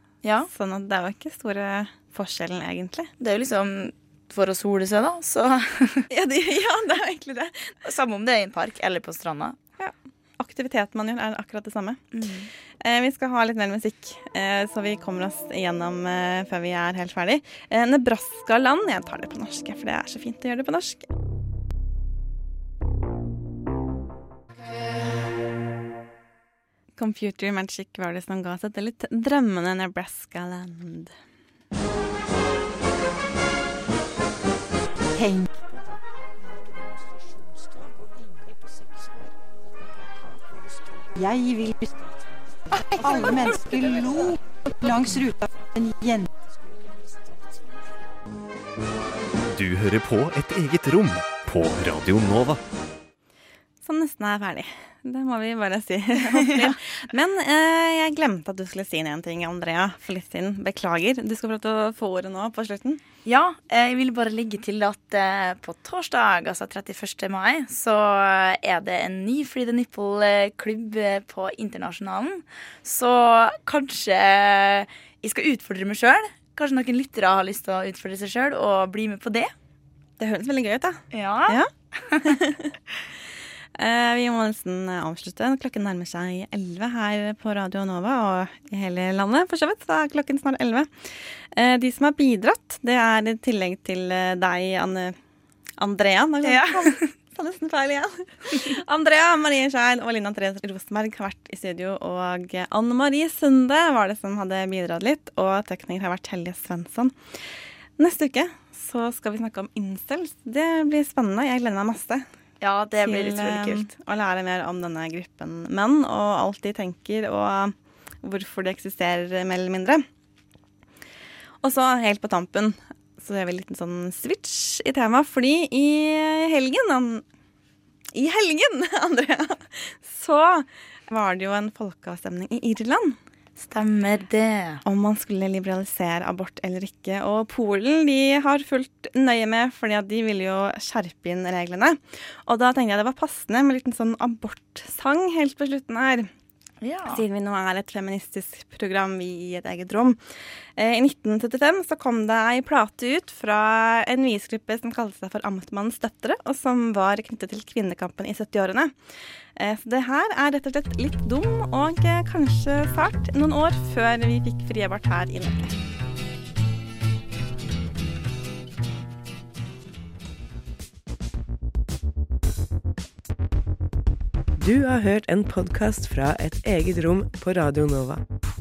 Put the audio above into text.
Ja. Sånn at det er jo ikke store forskjellen, egentlig. Det er jo liksom for å sole seg, da, så ja, det, ja, det er egentlig det. Samme om det er i en park eller på stranda. Ja. Aktiviteten man gjør, er akkurat det samme. Eh, vi skal ha litt mer musikk, eh, så vi kommer oss igjennom eh, før vi er helt ferdig. Nebraska-land. Jeg tar det på norsk, for det er så fint å gjøre det på norsk. Computer Magic var det som ga oss dette litt drømmende Nebraska-land. Tenk. Jeg vil alle mennesker lo langs ruta en jente. Du hører på et eget rom på Radio Nova. Som nesten er ferdig. Det må vi bare si. Men eh, jeg glemte at du skulle si en ting, Andrea, for litt siden. Beklager. Du skal få lov til å få ordet nå på slutten. Ja, eh, jeg vil bare legge til at eh, på torsdag, altså 31. mai, så er det en ny Free the Nipple-klubb eh, på Internasjonalen. Så kanskje eh, jeg skal utfordre meg sjøl. Kanskje noen lyttere har lyst til å utfordre seg sjøl og bli med på det. Det høres veldig gøy ut, da. Ja. Eh, vi må nesten avslutte. Klokken nærmer seg 11 her på Radio Nova og i hele landet, for så vidt. Da er klokken snart 11. Eh, de som har bidratt, det er i tillegg til eh, deg, Anne Andrea. Ja. sa nesten feil igjen. Andrea Marie Schein og Lina Therese Rosenberg har vært i studio, og Anne Marie Sunde var det som hadde bidratt litt, og tekniker har vært Helje Svensson. Neste uke så skal vi snakke om incels. Det blir spennende. Jeg gleder meg masse. Ja, det blir utrolig eh, kult. Å lære mer om denne gruppen menn, og alt de tenker, og hvorfor de eksisterer, mer eller mindre. Og så helt på tampen så gjør vi en liten sånn switch i temaet, fordi i helgen an- I helgen, Andrea, så var det jo en folkeavstemning i Irland. Stemmer det. Om man skulle liberalisere abort eller ikke. Og Polen de har fulgt nøye med, fordi de ville jo skjerpe inn reglene. Og da tenkte jeg det var passende med en liten sånn abortsang helt på slutten her. Siden vi nå er et feministisk program, i et eget rom. Eh, I 1975 så kom det ei plate ut fra en visgruppe som kalte seg for Amtmannens døtre, og som var knyttet til kvinnekampen i 70-årene. Eh, Så det her er rett og slett litt dum, og eh, kanskje fælt noen år før vi fikk fri abort her i Norge. Du har hørt en podkast fra et eget rom på Radio Nova.